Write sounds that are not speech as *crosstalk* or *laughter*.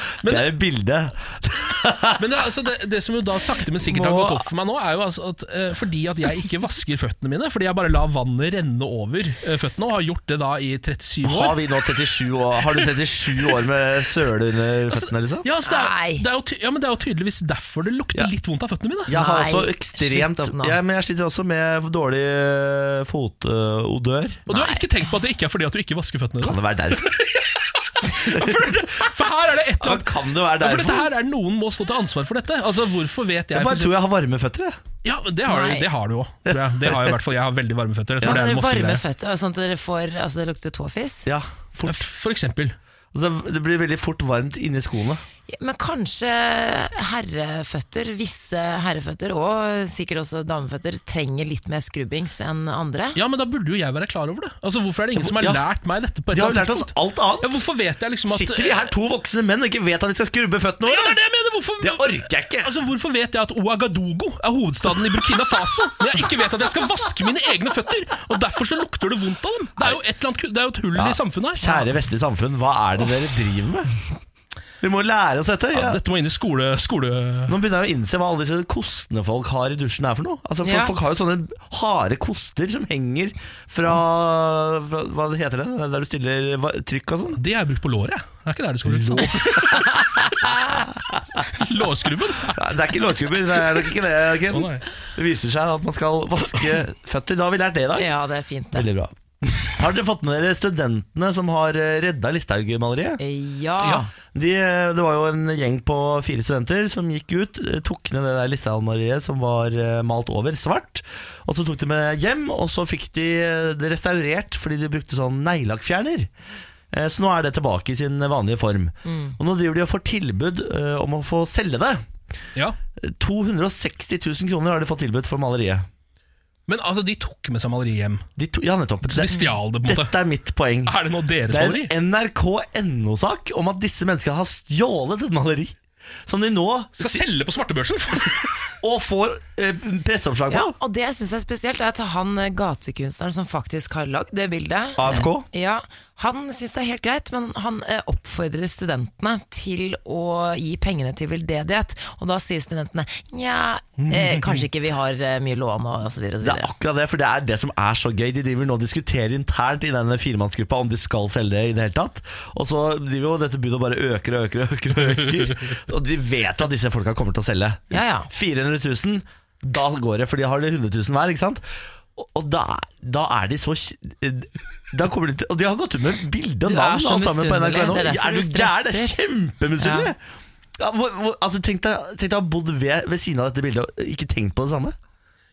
det er et bilde. sånn- Men det, er altså, det, det som jo da sakte, men sikkert har Må- gått opp for meg nå, er jo altså at eh, fordi at jeg ikke vasker føttene mine, fordi jeg bare lar vannet renne over eh, føttene, og har gjort det da i 37 år Har vi nå 37 år Har du 37 år med søle under føttene, liksom? ja, altså, det, er, Nei. det, er jo, ty- ja, men det er jo tydeligvis derfor det lukter Ja. litt vondt av føttene mine. Jeg har Nei, også slutt ekstremt opp nå. ja, Men jeg sliter også med dårlig øh, fotodør. Og du har ikke tenkt på at det ikke er fordi at du ikke vasker føttene Kan dine? det være derfor? For, for her er det et eller Ja, annet kan det være ja, for dette derfor? her er Noen må stå til ansvar for dette. Altså, Hvorfor vet jeg Jeg bare tror jeg har varme føtter. jeg. Ja, men Det har du Nei. det har du jo. tror jeg. Det har jeg i hvert fall. Jeg har veldig varme føtter. Jeg Ja, tror det er dere en varme mossegreie. føtter, sånn at dere får Altså, det lukter tåfis. Ja, fort. For eksempel. Altså, det blir veldig fort varmt inni skoene. Men kanskje herreføtter, visse herreføtter, og sikkert også dameføtter, trenger litt mer skrubbings enn andre. Ja, men da burde jo jeg være klar over det. Altså, Hvorfor er det ingen som har Ja. lært meg dette? på et De har eller jo lært annet oss tidspunkt? alt annet. Ja, Hvorfor vet jeg liksom at Sitter vi her to voksne menn og ikke vet at vi skal skrubbe føttene Ja, det våre? er det jeg mener! Hvorfor, Det orker jeg ikke. Altså, hvorfor vet jeg at Ouagadougou er hovedstaden i Burkina Faso, når jeg ikke vet at jeg skal vaske mine egne føtter? Og derfor så lukter det vondt av dem. Det er jo et, eller annet, ku- det er jo et hull Ja. i samfunnet her. Kjære vestlige samfunn, hva er det dere driver med? Vi må lære oss dette. Ja, Ja. Dette må inn i skole... skole Nå begynner jeg å innse hva alle disse kostene folk har i dusjen er for noe. Altså, folk, Ja. folk har jo sånne harde koster som henger fra, fra Hva heter det? Der du stiller va- trykk og sånn. det har jeg brukt på låret. jeg. Det er ikke der det skal brukes. *laughs* Lårskrubben? Nei, Det er ikke lårskubber, det er nok ikke det. Ken. Å, nei. det viser seg at man skal vaske føtter. Da har vi lært det i dag. Ja, det er fint, det. Veldig bra. Har dere fått med dere studentene som har eh, redda Listhaug-maleriet? Ja. Ja, de, det var jo en gjeng på fire studenter som gikk ut, eh, tok ned det der listealmariet som var eh, malt over svart, og så tok de med hjem, og så fikk de eh, det restaurert fordi de brukte sånn neglelakkfjerner. Eh, Så nå er det tilbake i sin vanlige form. Og nå driver de og får tilbud eh, om å få selge det. Eh, Ja. 260 000 kroner har de fått tilbud for maleriet. Men altså, de tok med seg maleriet hjem. De to, ja, nettopp. Så de stjal det, på en måte. Dette er mitt poeng. Er det nå deres Det er maleri? en NRK.no-sak om at disse menneskene har stjålet et maleri. Som de nå Skal selge på svartebørsen? *laughs* Og får eh, presseoppslag på. Ja, og det jeg syns er spesielt, er at han eh, gatekunstneren som faktisk har lagd det bildet AFK. ja, Han syns det er helt greit, men han eh, oppfordrer studentene til å gi pengene til veldedighet. Og da sier studentene nja, eh, kanskje ikke vi har eh, mye lån og osv. Det er akkurat det, for det er det som er så gøy. De driver nå og diskuterer internt i denne firemannsgruppa om de skal selge det i det hele tatt. Og så driver jo dette budet og bare øker og øker og øker. Og *laughs* øker Og de vet jo at disse folka kommer til å selge. Ja, ja. 400 000, da går det, for de har det 100 000 hver, ikke sant? Og- Og da, da er de så kj- da kommer de til, Og de har gått ut med bilde og Du er navn så og alt sammen på misunnelig. NRK.no. Det er derfor Er du gæren? du Det er stresser. kjempemisunnelig! Ja, hvor, hvor, altså, tenk deg tenk deg å ha bodd ved, ved siden av dette bildet og ikke tenkt på det samme.